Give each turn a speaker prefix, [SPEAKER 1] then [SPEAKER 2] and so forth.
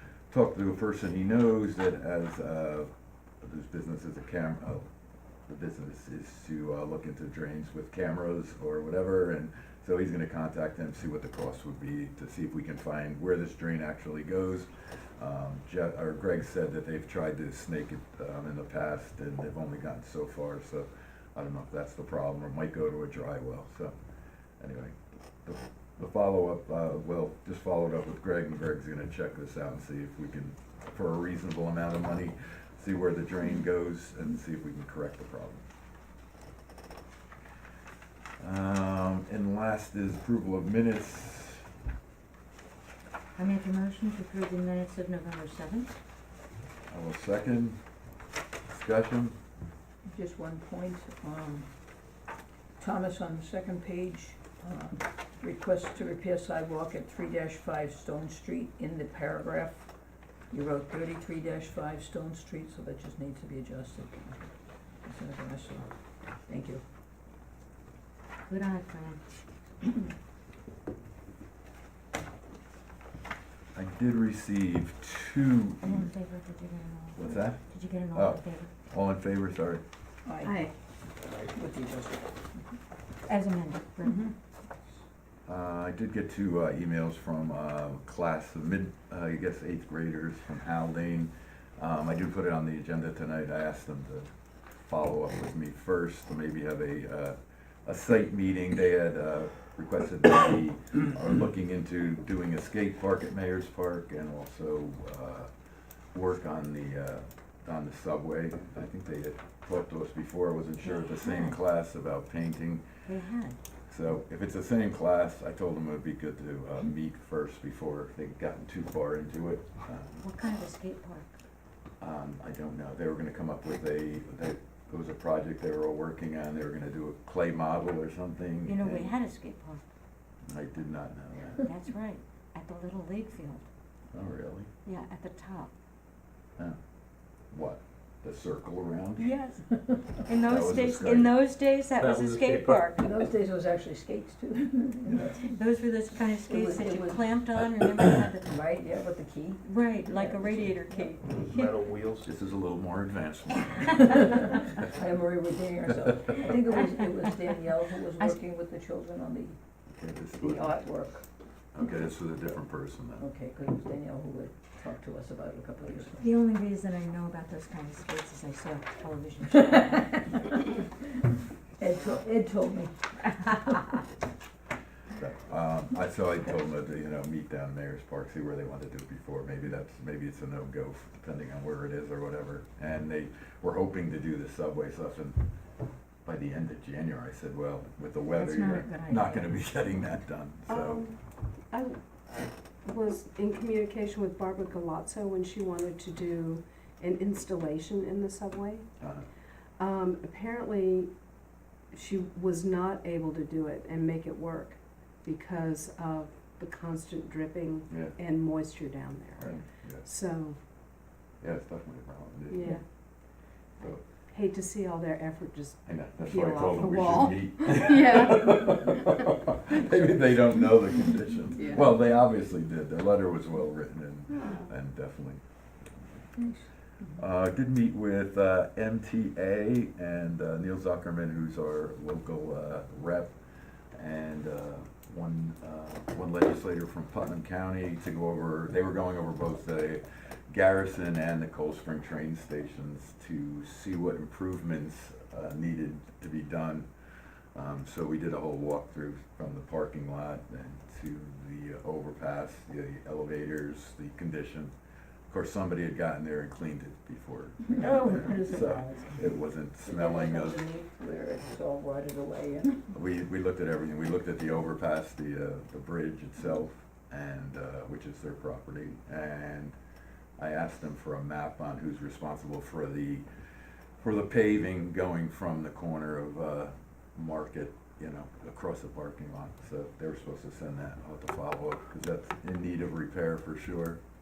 [SPEAKER 1] talked to a person he knows that has, uh, whose business is a cam, oh, the business is to, uh, look into drains with cameras or whatever, and so he's gonna contact them, see what the cost would be, to see if we can find where this drain actually goes. Um, Je- or Greg said that they've tried to snake it, um, in the past, and they've only gotten so far, so I don't know if that's the problem, or it might go to a dry well, so, anyway. The the follow-up, uh, well, just followed up with Greg, and Greg's gonna check this out and see if we can, for a reasonable amount of money, see where the drain goes and see if we can correct the problem. Um, and last is approval of minutes.
[SPEAKER 2] I make a motion to approve the minutes of November seventh.
[SPEAKER 1] I will second. Discussion?
[SPEAKER 3] Just one point, um, Thomas on the second page, um, request to repair sidewalk at three five Stone Street in the paragraph. You wrote thirty-three five Stone Street, so that just needs to be adjusted. That's another issue. Thank you.
[SPEAKER 2] Good eye, Fran.
[SPEAKER 1] I did receive two, e-,
[SPEAKER 2] All in favor, did you get an all?
[SPEAKER 1] what's that?
[SPEAKER 2] Did you get an all
[SPEAKER 1] Oh.
[SPEAKER 2] in favor?
[SPEAKER 1] All in favor, sorry.
[SPEAKER 3] Aye, with the adjustment.
[SPEAKER 2] As amended, right.
[SPEAKER 3] Mhm.
[SPEAKER 1] Uh, I did get two uh, emails from uh, class of mid, uh, I guess eighth graders from Haldane. Um, I do put it on the agenda tonight. I asked them to follow up with me first, to maybe have a, uh, a site meeting. They had uh, requested that we are looking into doing a skate park at Mayor's Park and also uh, work on the, uh, on the subway. I think they had talked to us before. I wasn't sure, the same class about painting.
[SPEAKER 2] they had.
[SPEAKER 1] So if it's the same class, I told them it would be good to uh, meet first before they'd gotten too far into it. Um,
[SPEAKER 2] What kind of a skate park?
[SPEAKER 1] um, I don't know, they were gonna come up with a, they- it was a project they were all working on, they were gonna do a clay model or something.
[SPEAKER 2] You know, we
[SPEAKER 1] and
[SPEAKER 2] had a skate park,
[SPEAKER 1] I did not know that.
[SPEAKER 2] that's right, at the Little League Field,
[SPEAKER 1] Oh, really?
[SPEAKER 2] yeah, at the top.
[SPEAKER 1] What, the circle around?
[SPEAKER 2] Yes. In
[SPEAKER 1] That
[SPEAKER 2] those
[SPEAKER 1] was a
[SPEAKER 2] days,
[SPEAKER 1] skate-
[SPEAKER 2] in those days, that was a skate park.
[SPEAKER 3] In those days, it was actually skates too.
[SPEAKER 1] Yeah.
[SPEAKER 2] Those were those kind of
[SPEAKER 3] was-
[SPEAKER 2] skates that
[SPEAKER 3] it
[SPEAKER 2] you
[SPEAKER 3] was-
[SPEAKER 2] clamped on, remember, you had the,
[SPEAKER 3] Right, yeah, with the key.
[SPEAKER 2] right, like
[SPEAKER 3] Yeah,
[SPEAKER 2] a
[SPEAKER 3] it was-
[SPEAKER 2] radiator cape.
[SPEAKER 4] metal wheels.
[SPEAKER 1] This is a little more advanced one.
[SPEAKER 3] I am already repeating ourselves. I think it was, it was Danielle who was
[SPEAKER 2] I s-
[SPEAKER 3] working with the children on the,
[SPEAKER 1] Okay, this
[SPEAKER 3] the
[SPEAKER 1] was,
[SPEAKER 3] artwork.
[SPEAKER 1] okay, this was a different person then.
[SPEAKER 3] Okay, good, it was Danielle who would talk to us about it a couple of years ago.
[SPEAKER 2] The only reason I know about those kind of skates is I saw a television show.
[SPEAKER 3] Ed told, Ed told me.
[SPEAKER 1] So, Um, I, so I told them to, you know, meet down Mayor's Park, see where they want to do it before, maybe that's, maybe it's a no-go, depending on where it is or whatever. And they were hoping to do the subway stuff and by the end of January, I said, well, with the weather,
[SPEAKER 2] That's not a
[SPEAKER 1] you're
[SPEAKER 2] good
[SPEAKER 1] not
[SPEAKER 2] idea.
[SPEAKER 1] gonna be getting that done, so.
[SPEAKER 5] Um, I was in communication with Barbara Galazzo when she wanted to do an installation in the subway.
[SPEAKER 1] uh,
[SPEAKER 5] Um, apparently, she was not able to do it and make it work because of the constant dripping
[SPEAKER 1] Yeah,
[SPEAKER 5] and moisture down there.
[SPEAKER 1] right, yeah,
[SPEAKER 5] So,
[SPEAKER 1] yeah, it's definitely a problem.
[SPEAKER 5] yeah.
[SPEAKER 1] So-
[SPEAKER 5] Hate to see all their effort just,
[SPEAKER 1] I know, that's why I
[SPEAKER 5] Peel off
[SPEAKER 1] told
[SPEAKER 5] the
[SPEAKER 1] them we
[SPEAKER 5] wall.
[SPEAKER 1] should meet.
[SPEAKER 5] yeah,
[SPEAKER 1] Maybe they don't know the conditions.
[SPEAKER 5] Yeah.
[SPEAKER 1] Well, they obviously did, their letter was well-written and, and definitely Uh, did meet with uh, MTA and uh, Neil Zuckerman, who's our local uh, rep, and uh, one uh, one legislator from Putnam County to go over. They were going over both the Garrison and the Cold Spring train stations to see what improvements uh, needed to be done. Um, so we did a whole walkthrough from the parking lot and to the overpass, the elevators, the condition. Of course, somebody had gotten there and cleaned it before. we got
[SPEAKER 3] Oh,
[SPEAKER 1] there, So it wasn't smelling of,
[SPEAKER 3] Where it's all rotted away and
[SPEAKER 1] we, we looked at everything. We looked at the overpass, the, uh, the bridge itself and, uh, which is their property. And I asked them for a map on who's responsible for the, for the paving going from the corner of, uh, Market, you know, across the parking lot. So they were supposed to send that, I'll have to follow up, cause that's in need of repair for sure.